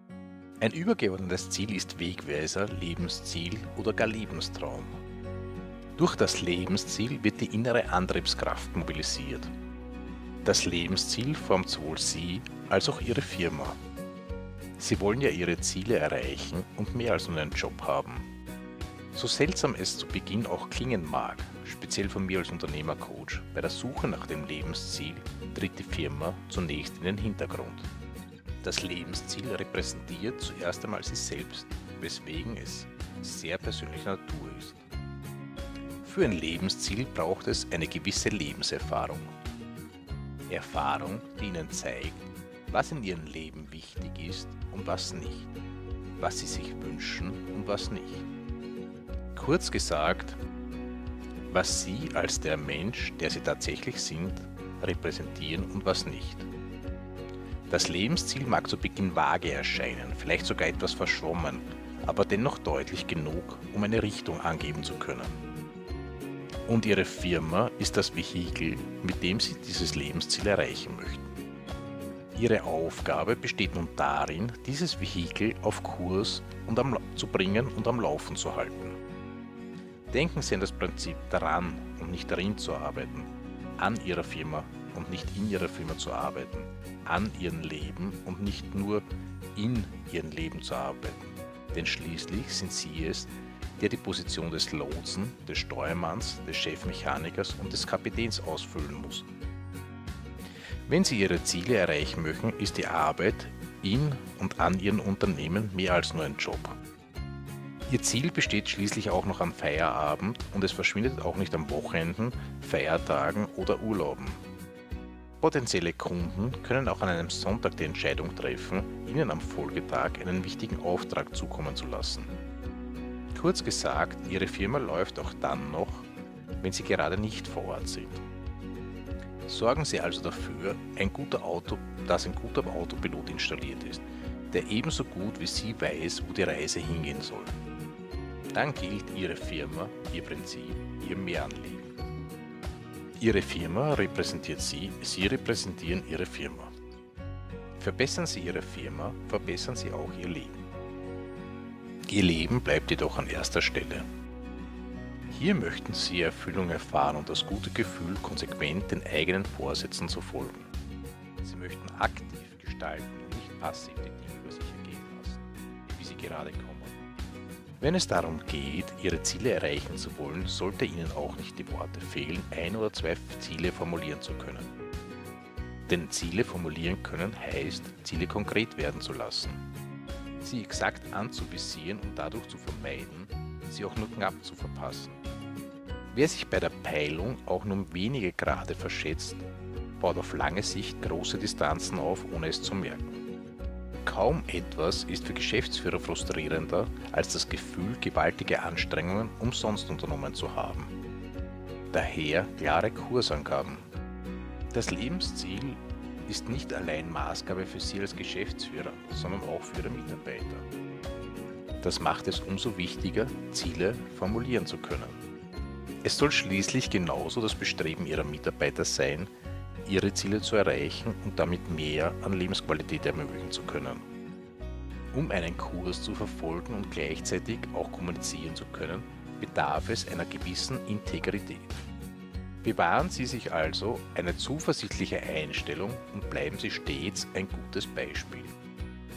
Ein übergeordnetes Ziel ist Wegweiser, Lebensziel oder gar Lebenstraum. Durch das Lebensziel wird die innere Antriebskraft mobilisiert. Das Lebensziel formt sowohl Sie als auch Ihre Firma. Sie wollen ja Ihre Ziele erreichen und mehr als nur einen Job haben. So seltsam es zu Beginn auch klingen mag, speziell von mir als Unternehmercoach, bei der Suche nach dem Lebensziel tritt die Firma zunächst in den Hintergrund. Das Lebensziel repräsentiert zuerst einmal sich selbst, weswegen es sehr persönlicher Natur ist. Für ein Lebensziel braucht es eine gewisse Lebenserfahrung. Erfahrung, die Ihnen zeigt, was in Ihrem Leben wichtig ist und was nicht, was Sie sich wünschen und was nicht. Kurz gesagt, was Sie als der Mensch, der Sie tatsächlich sind, repräsentieren und was nicht. Das Lebensziel mag zu Beginn vage erscheinen, vielleicht sogar etwas verschwommen, aber dennoch deutlich genug, um eine Richtung angeben zu können. Und Ihre Firma ist das Vehikel, mit dem Sie dieses Lebensziel erreichen möchten. Ihre Aufgabe besteht nun darin, dieses Vehikel auf Kurs und am, zu bringen und am Laufen zu halten. Denken Sie an das Prinzip daran und nicht darin zu arbeiten, an Ihrer Firma und nicht in Ihrer Firma zu arbeiten, an Ihrem Leben und nicht nur in Ihrem Leben zu arbeiten. Denn schließlich sind Sie es, der die Position des Lotsen, des Steuermanns, des Chefmechanikers und des Kapitäns ausfüllen muss. Wenn Sie Ihre Ziele erreichen möchten, ist die Arbeit in und an Ihrem Unternehmen mehr als nur ein Job. Ihr Ziel besteht schließlich auch noch am Feierabend und es verschwindet auch nicht am Wochenenden, Feiertagen oder Urlauben. Potenzielle Kunden können auch an einem Sonntag die Entscheidung treffen, Ihnen am Folgetag einen wichtigen Auftrag zukommen zu lassen. Kurz gesagt, Ihre Firma läuft auch dann noch, wenn Sie gerade nicht vor Ort sind. Sorgen Sie also dafür, ein Auto, dass ein guter Autopilot installiert ist, der ebenso gut wie Sie weiß, wo die Reise hingehen soll dann gilt Ihre Firma, Ihr Prinzip, Ihr Mehranliegen. Ihre Firma repräsentiert Sie, Sie repräsentieren Ihre Firma. Verbessern Sie Ihre Firma, verbessern Sie auch Ihr Leben. Ihr Leben bleibt jedoch an erster Stelle. Hier möchten Sie Erfüllung erfahren und das gute Gefühl, konsequent den eigenen Vorsätzen zu folgen. Sie möchten aktiv gestalten und nicht passiv die Dinge über sich ergehen lassen, wie sie gerade kommen. Wenn es darum geht, Ihre Ziele erreichen zu wollen, sollte Ihnen auch nicht die Worte fehlen, ein oder zwei Ziele formulieren zu können. Denn Ziele formulieren können heißt, Ziele konkret werden zu lassen. Sie exakt anzuvisieren und dadurch zu vermeiden, sie auch nur knapp zu verpassen. Wer sich bei der Peilung auch nur um wenige Grade verschätzt, baut auf lange Sicht große Distanzen auf, ohne es zu merken. Kaum etwas ist für Geschäftsführer frustrierender als das Gefühl, gewaltige Anstrengungen umsonst unternommen zu haben. Daher klare Kursangaben. Das Lebensziel ist nicht allein Maßgabe für Sie als Geschäftsführer, sondern auch für Ihre Mitarbeiter. Das macht es umso wichtiger, Ziele formulieren zu können. Es soll schließlich genauso das Bestreben Ihrer Mitarbeiter sein, ihre Ziele zu erreichen und damit mehr an Lebensqualität ermöglichen zu können. Um einen Kurs zu verfolgen und gleichzeitig auch kommunizieren zu können, bedarf es einer gewissen Integrität. Bewahren Sie sich also eine zuversichtliche Einstellung und bleiben Sie stets ein gutes Beispiel.